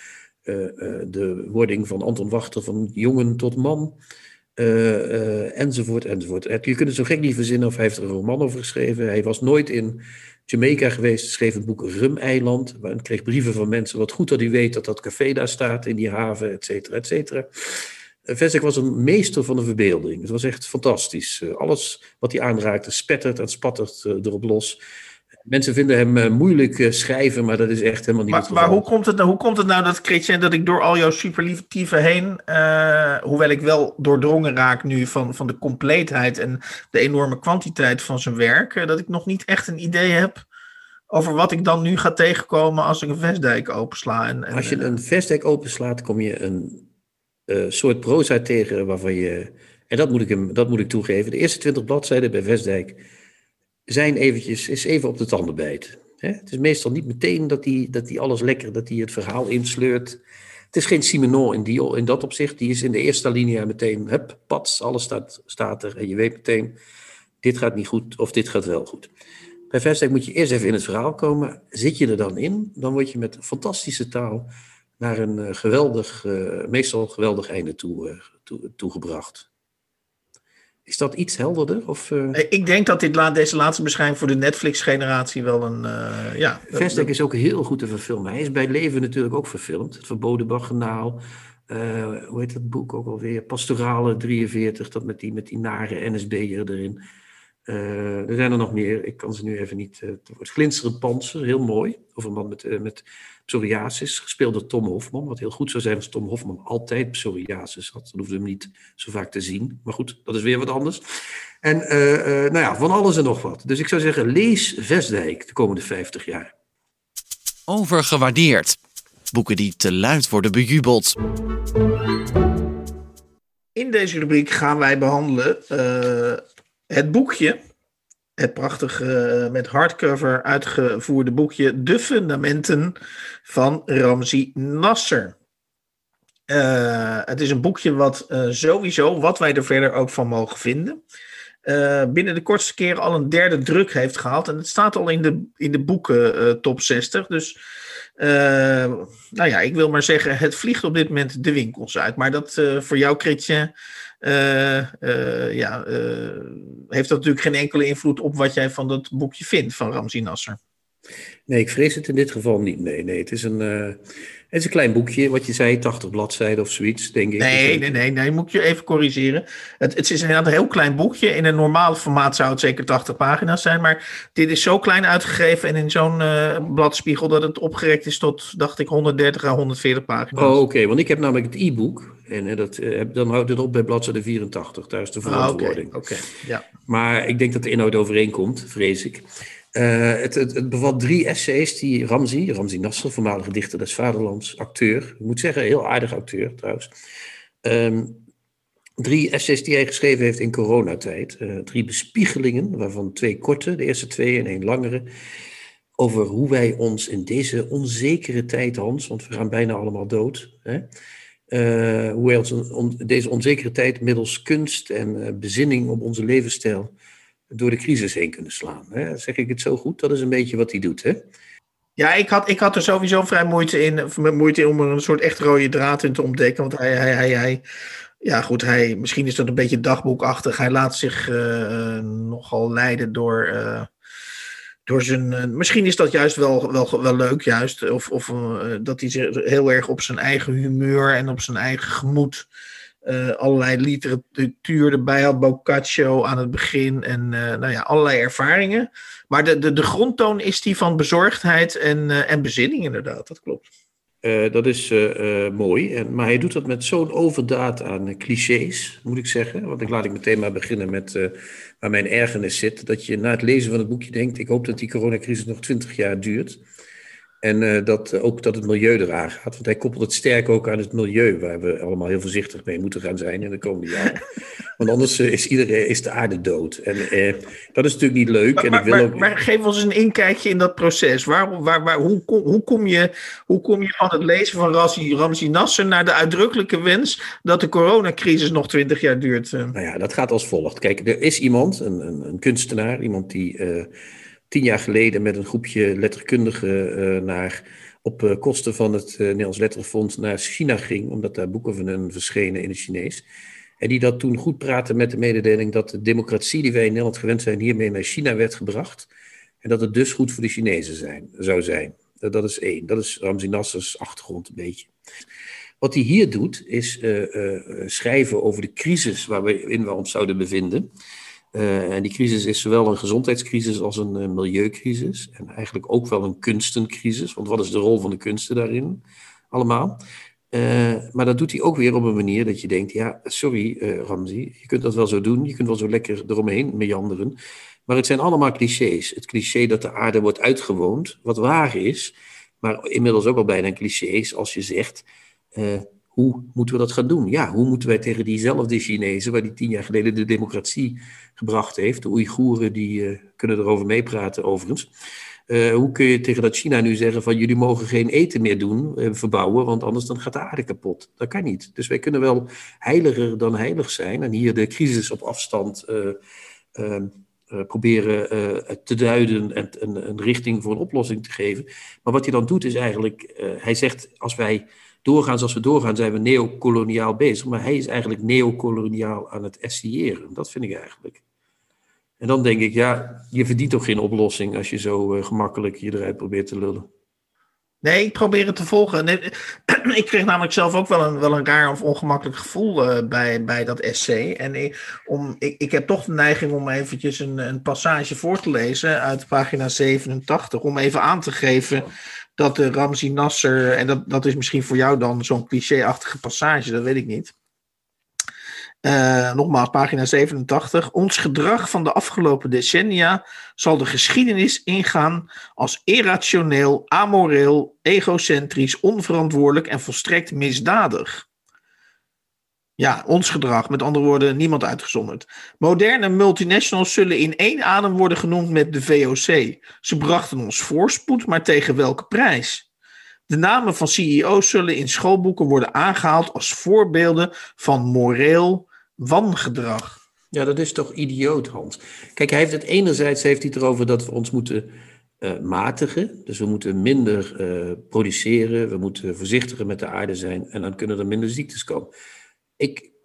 uh, de wording van Anton Wachter van jongen tot man. enzovoort, enzovoort. Je kunt het zo gek niet verzinnen of hij heeft er een roman over geschreven. Hij was nooit in Jamaica geweest, schreef het boek Rum-eiland. En kreeg brieven van mensen, wat goed dat u weet dat dat café daar staat in die haven, et cetera, et cetera. Vestek was een meester van de verbeelding. Het was echt fantastisch. Eh, alles wat hij aanraakte spettert en spattert eh, erop los. Mensen vinden hem eh, moeilijk schrijven, maar dat is echt helemaal niet maar, Maar hoe komt, het nou, hoe komt het nou dat, Chrétien, dat ik door al jouw superlatieve heen, hoewel ik wel doordrongen raak nu van, van de compleetheid en de enorme kwantiteit van zijn werk, dat ik nog niet echt een idee heb over wat ik dan nu ga tegenkomen als ik een Vestdijk opensla. En, en, als je een Vestdijk openslaat, kom je een soort proza tegen waarvan je. En dat moet, ik hem, dat moet ik toegeven. De eerste twintig bladzijden bij Westdijk zijn eventjes, is even op de tanden bijt. Het is meestal niet meteen dat hij dat die alles lekker, dat hij het verhaal insleurt. Het is geen Simenon in, die, in dat opzicht. Die is in de eerste linie meteen, hup, pats, alles staat, staat er. En je weet meteen, dit gaat niet goed of dit gaat wel goed. Bij Vestdijk moet je eerst even in het verhaal komen. Zit je er dan in, dan word je met fantastische taal naar een eh, geweldig, uh, meestal geweldig einde toe, uh, toe, toegebracht. Is dat iets helderder? Of, Ik denk dat dit laat, deze laatste beschrijving voor de Netflix-generatie wel een. Uh, ja, Vestek is ook heel goed te verfilmen. Hij is bij Leven natuurlijk ook verfilmd. Het Verboden Baggenaal. hoe heet dat boek ook alweer? Pastorale 43, dat met die, met die nare NSB'er erin. Er zijn er nog meer. Ik kan ze nu even niet. Het wordt Glinsterend Panzer, heel mooi. Over een man met, met psoriasis, gespeeld door Tom Hofman. Wat heel goed zou zijn als Tom Hofman altijd psoriasis had. Dan hoefde hem niet zo vaak te zien. Maar goed, dat is weer wat anders. En nou ja, van alles en nog wat. Dus ik zou zeggen, lees Vestdijk de komende 50 jaar. Overgewaardeerd. Boeken die te luid worden bejubeld. In deze rubriek gaan wij behandelen het boekje, het prachtige eh, met hardcover uitgevoerde boekje De Fundamenten van Ramzi Nasser. Uh, het is een boekje wat uh, sowieso, wat wij er verder ook van mogen vinden, binnen de kortste keren al een derde druk heeft gehaald. En het staat al in de, in de boeken top 60. Dus nou ja, ik wil maar zeggen, het vliegt op dit moment de winkels uit. Maar dat voor jou, uh, ja, uh, heeft dat natuurlijk geen enkele invloed op wat jij van dat boekje vindt van Ramzi Nasser. Nee, ik vrees het in dit geval niet. Nee, nee. Het is een, het is een klein boekje, wat je zei, 80 bladzijden of zoiets, denk ik. Nee, nee, nee, nee, moet je even corrigeren. Het, het is inderdaad een heel klein boekje. In een normaal formaat zou het zeker 80 pagina's zijn. Maar dit is zo klein uitgegeven en in zo'n uh, bladspiegel dat het opgerekt is tot, dacht ik, 130 à 140 pagina's. Oh, oké, want ik heb namelijk het e-book. En dat, uh, dan houdt het op bij bladzijde 84. Daar is de verantwoording. Ah, oké, ja. Maar ik denk dat de inhoud overeenkomt, vrees ik. Uh, het, het, bevat drie essays die Ramzi, Ramzi Nasser, voormalige dichter des Vaderlands, acteur, ik moet zeggen, heel aardig acteur trouwens. Um, drie essays die hij geschreven heeft in coronatijd. Uh, drie bespiegelingen, waarvan twee korte, de eerste twee en één langere. Over hoe wij ons in deze onzekere tijd, Hans, want we gaan bijna allemaal dood. Hè, uh, hoe wij ons deze onzekere tijd middels kunst en bezinning op onze levensstijl door de crisis heen kunnen slaan. Hè? Zeg ik het zo goed? Dat is een beetje wat hij doet, hè? Ja, ik had, ik had er sowieso vrij moeite in, moeite in om er een soort echt rode draad in te ontdekken. Want hij, hij, hij, ja goed, hij, misschien is dat een beetje dagboekachtig. Hij laat zich uh, nogal leiden door, uh, door zijn. Uh, misschien is dat juist wel, wel, wel leuk, juist. Of, of dat hij zich heel erg op zijn eigen humeur en op zijn eigen gemoed uh, allerlei literatuur erbij had, Boccaccio aan het begin en uh, nou ja, allerlei ervaringen. Maar de, de, de grondtoon is die van bezorgdheid en, uh, en bezinning inderdaad, dat klopt. dat is mooi, en, maar hij doet dat met zo'n overdaad aan clichés, moet ik zeggen. Want ik laat ik meteen maar beginnen met waar mijn ergernis zit. Dat je na het lezen van het boekje denkt, ik hoop dat die coronacrisis nog twintig jaar duurt. En uh, dat, uh, ook dat het milieu eraan gaat. Want hij koppelt het sterk ook aan het milieu, waar we allemaal heel voorzichtig mee moeten gaan zijn in de komende jaren. Want anders uh, is, iedereen, is de aarde dood. En dat is natuurlijk niet leuk. Maar, en maar, ik wil maar, ook... maar geef ons een inkijkje in dat proces. Waar, waar, waar, hoe, kom, hoe, kom je, hoe kom je van het lezen van Ramzi, Ramzi Nasser naar de uitdrukkelijke wens dat de coronacrisis nog twintig jaar duurt? Nou ja, dat gaat als volgt. Kijk, er is iemand, een, een, een kunstenaar, iemand die tien jaar geleden met een groepje letterkundigen uh, naar, op uh, kosten van het uh, Nederlands Letterenfonds naar China ging, omdat daar boeken van hen verschenen in het Chinees. En die dat toen goed praten met de mededeling dat de democratie die wij in Nederland gewend zijn hiermee naar China werd gebracht. En dat het dus goed voor de Chinezen zijn, zou zijn. Dat, dat is één. Dat is Ramzi Nassers achtergrond een beetje. Wat hij hier doet, is schrijven over de crisis waarin we ons zouden bevinden. Uh, en die crisis is zowel een gezondheidscrisis als een uh, milieucrisis. En eigenlijk ook wel een kunstencrisis. Want wat is de rol van de kunsten daarin? Allemaal. Uh, maar dat doet hij ook weer op een manier dat je denkt: ja, sorry Ramzi, je kunt dat wel zo doen. Je kunt wel zo lekker eromheen meanderen. Maar het zijn allemaal clichés. Het cliché dat de aarde wordt uitgewoond, wat waar is. Maar inmiddels ook al bijna een cliché is als je zegt hoe moeten we dat gaan doen? Ja, hoe moeten wij tegen diezelfde Chinezen, waar die tien jaar geleden de democratie gebracht heeft, de Oeigoeren, die uh, kunnen erover meepraten overigens. Uh, hoe kun je tegen dat China nu zeggen van jullie mogen geen eten meer doen, uh, verbouwen, want anders dan gaat de aarde kapot. Dat kan niet. Dus wij kunnen wel heiliger dan heilig zijn en hier de crisis op afstand ehm, proberen te duiden en een, een, richting voor een oplossing te geven. Maar wat hij dan doet is eigenlijk, hij zegt als wij doorgaan zoals we doorgaan, zijn we neocoloniaal bezig. Maar hij is eigenlijk neocoloniaal aan het essayeren. Dat vind ik eigenlijk. En dan denk ik, ja, je verdient toch geen oplossing als je zo uh, gemakkelijk je eruit probeert te lullen. Nee, ik probeer het te volgen. Ik kreeg namelijk zelf ook wel een, wel een raar of ongemakkelijk gevoel uh, bij, bij dat essay. En ik, om, ik, ik heb toch de neiging om eventjes een, een passage voor te lezen uit pagina 87. Om even aan te geven dat de Ramzi Nasser, en dat, dat is misschien voor jou dan zo'n cliché-achtige passage, dat weet ik niet. Uh, nogmaals, pagina 87. Ons gedrag van de afgelopen decennia zal de geschiedenis ingaan als irrationeel, amoreel, egocentrisch, onverantwoordelijk en volstrekt misdadig. Ja, ons gedrag, met andere woorden, niemand uitgezonderd. Moderne multinationals zullen in één adem worden genoemd met de VOC. Ze brachten ons voorspoed, maar tegen welke prijs? De namen van CEO's zullen in schoolboeken worden aangehaald als voorbeelden van moreel wangedrag. Ja, dat is toch idioot, Hans. Kijk, hij heeft het enerzijds heeft hij erover dat we ons moeten uh, matigen. Dus we moeten minder uh, produceren, we moeten voorzichtiger met de aarde zijn en dan kunnen er minder ziektes komen. Ik